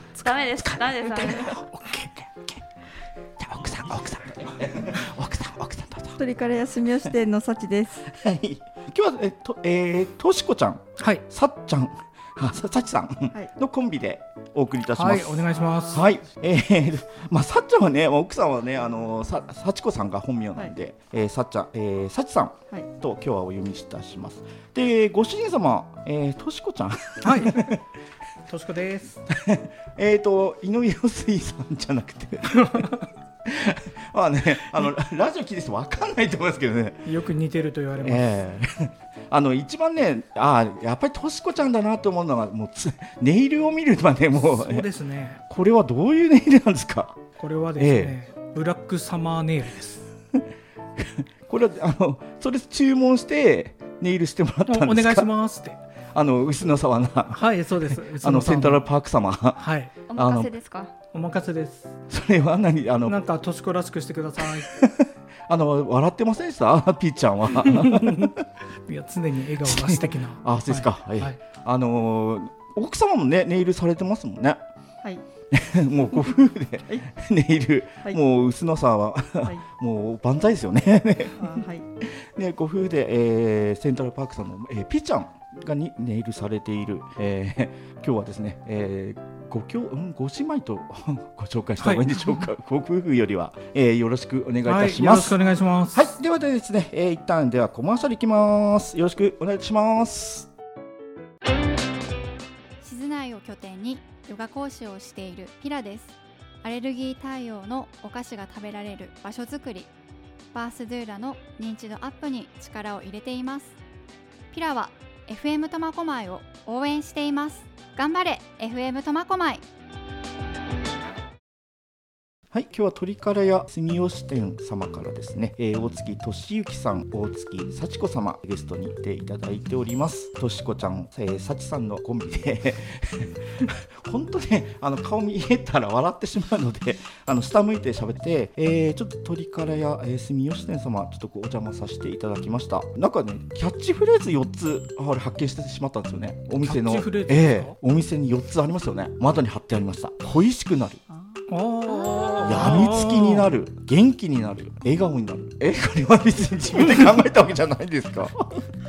ダメです。ダメです。ダメですオッケーオッケーオッケーじゃあ奥さん奥さん奥さん奥さんどうぞ鳥から休みをしての幸です。はい今日はえっとえー、としこちゃんはいさっちゃんあささちさんはいのコンビでお送りいたしまはすいお願いしますはい、えー、まあ、さっちゃんはね、奥さんはね、あの、さ、幸子さんが本名なんで、えーさっちゃん、えー、さちさん。はいと、今日はお読みいたします。で、ご主人様、えー、としこちゃん、はいとしこですえーと、井上陽水さんじゃなくて。 まあね、あの、ラジオ聞いてて、わかんないと思いますけどね。よく似てると言われます、ええ あの一番ね、あーやっぱりとしこちゃんだなと思うのが、もうつネイルを見るまでもう、そうですねこれはどういうネイルなんですか、これはですね、ブラックサマーネイルですこれはあのそれ注文してネイルしてもらったおんおですか、願いしますってあの薄野沢な、はいそうです あのセントラルルパーク様、はいお任せですか。お任せですそれは何あなのんかとしこらしくしてくださ あの笑ってませんでした、ピーちゃんは。いいや常に笑顔が素敵な あそうですかはい、ははいいあのー奥様もねネイルされてますもんね。 はい。もうご夫婦ではいネイル、はいもう薄野沢ははい。もう万歳ですよね。 あはい。ね、ご夫婦で、えーセントラルパークさんの、えーピーちゃんがにネイルされている、えー今日はですね、えーごきょうん、ご姉妹と ご紹介した方がいいんでしょうか、ご夫婦よりは、えーよろしくお願いいたしよまろしくす。おはい願いします、ではですね、えー一旦ではコマーシャルいきます。よろしくお願いします。静内を拠点にヨガ講師をしているピラですアレルギー対応のお菓子が食べられる場所づくりバースドゥーラの認知度アップに力を入れていますピラは FM 苫小牧を応援しています頑張れ FM 苫小牧はい、今日は鳥からや住吉店様からですね、えー大月俊之さん、大月幸子様、ゲストに来ていただいております。俊子ちゃん、えー、幸さんのコンビで、 本当ね、あの顔見えたら笑ってしまうので、 あの下向いて喋って、えーちょっと鳥からや、えー住吉店様、ちょっとこうお邪魔させていただきました。なんかね、キャッチフレーズ4つ、ああれ発見してしまったんですよね。お店の、キャッチフレーズですえかえお店に4つありますよね。窓に貼ってありました。恋しくなる。あおあやみつきになるる元気になる笑顔になるえこれは別に自分で考えたわけじゃないですかは